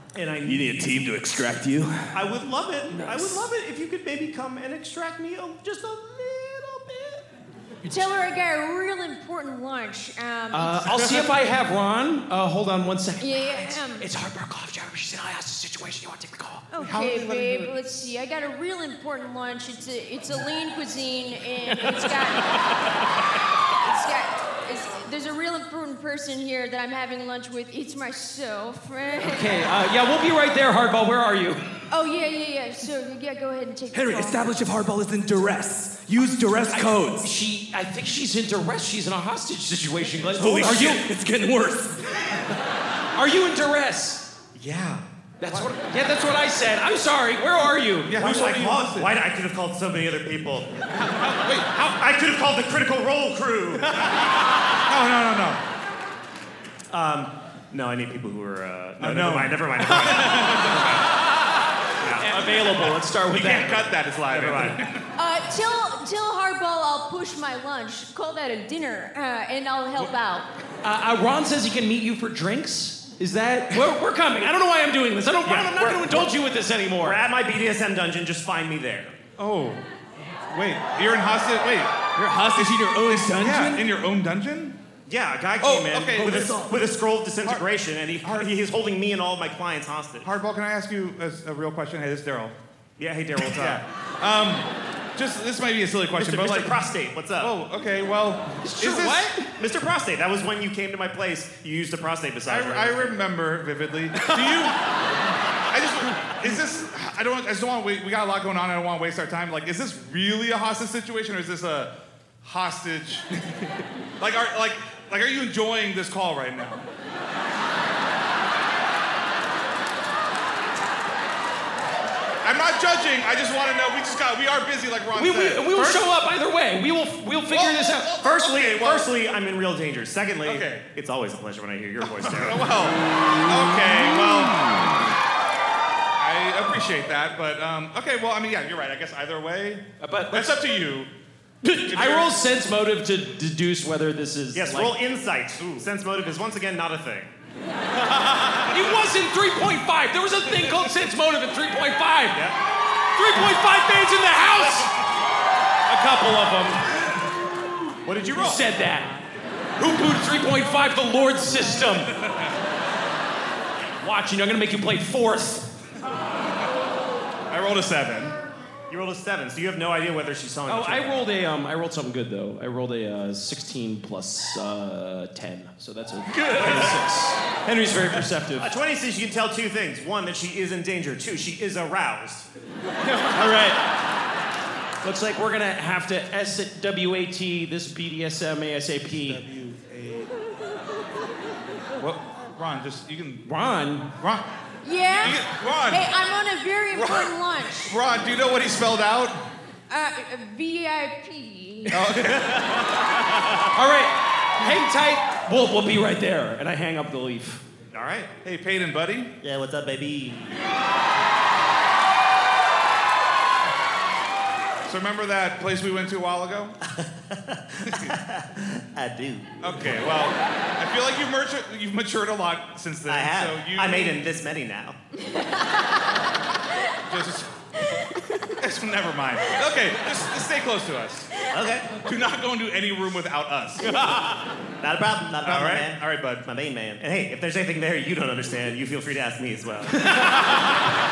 And I You need a team to extract you. I would love it. I would love it if you could maybe come and extract me a, just a little bit. in. Tell her I got a real important lunch. Um, Uh, I'll see if I have Ron. Uh, hold on one second. Yeah, yeah, um, It's Harper Cough Driver. She's in a hostage situation. You want to take "Oh, the call? Okay, babe. Let's see. I got a real important lunch. It's a it's a lean cuisine, and it's got it's got. It's, there's a real important person here that I'm having lunch with. It's myself. oh Okay. Uh, yeah, we'll be right there, Hardball. Where are you? yeah, yeah, yeah. So yeah, go ahead and take. Henry, the call. establish if Hardball is in duress. Use duress codes. She. I think she's in duress. She's in a hostage situation. Glenn. Holy are shit, it's getting worse. you? Are you in duress? Yeah. That's what. Yeah, that's what I said. I'm sorry. Where are you? Yeah, why, I call, why I could have called so many other people. Wait, how, I could have called the Critical Role crew. no, no, no, no. no, I need people who are. Uh, no, Oh, never no. mind. Never mind. Never mind. Available. Let's start You with can't that. cut that. It's live. never mind. Uh, till till hardball, I'll push my lunch. Call that a dinner, uh, and I'll help out. Uh, uh, Ron says he can meet you for drinks. Is that? We're, we're coming. I don't know why I'm doing this. I don't. Yeah, I'm not we're- going to indulge you with this anymore. We're at my BDSM dungeon. Just find me there. Oh, wait. You're in hostage. Wait. You're hostage in your own dungeon. Yeah, in your own dungeon. Yeah, a guy Oh, came in okay, with, this- a, with a scroll of disintegration, and he, he's holding me and all of my clients hostage. Hardball, can I ask you a, a real question? Hey, this is Daryl. Uh, um, Yeah, hey Daryl, what's up? Just this might be a silly question, Mr. but Mr. like, Prostate, what's up? oh, okay. Well, is Sure, this? what? Mr. Prostate, that was when you came to my place. You used a prostate I, beside I remember vividly. Do you? I just is this. I don't. I just don't want. We, we got a lot going on. I don't want to waste our time. Like, is this really a hostage situation, or is this a hostage? like, are like like are you enjoying this call right now? I'm not judging. I just want to know. We just got. We are busy, like Ron We, said. we, we will First- show up either way. We will we'll figure this out. Firstly, firstly, I'm in real danger. Secondly, it's always a pleasure when I hear your voice, Darren. well, okay, well. I appreciate that, but um, okay. Well, I mean, yeah, you're right. I guess either way, but that's up to you. I roll sense motive to deduce whether this is. Yes, like- roll insight. Sense motive is once again not a thing. It wasn't 3.5. There was a thing called sense motive at 3.5. 3.5 fans in the house. A couple of them. What did you roll? Who said that? Who booed 3.5? The Lord system. Watching, I'm gonna make you play fourth. I rolled a seven. You rolled a seven, so you have no idea whether she's selling. Oh, the I chicken. rolled a um, I rolled something good though. I rolled a uh, 16 plus uh, 10, so that's a good six. Henry's very perceptive. A 20 says you can tell two things. One, that she is in danger. Two, she is aroused. All right. Looks like we're gonna have to S it W A T this BDSM ASAP. Well, Ron, just you can. Ron, Ron, Yeah? you can, Ron, Hey, I'm on a very important lunch. Ron. Do you know what he spelled out? Uh, VIP. all right, hang tight. We'll, we'll be right there. And I hang up the leaf. All right. Hey, Peyton, buddy. Yeah, what's up, baby? So remember that place we went to a while ago? I do. Okay, well, I feel like you've matured, you've matured a lot since then. I So you have. I made in this many now. Just, just- never mind. Okay, just, just stay close to us. Okay. Do not go into any room without us. All Not a problem. Not a problem, my right, man. all right, bud. My main man. And hey, if there's anything there you don't understand, you feel free to ask me as well.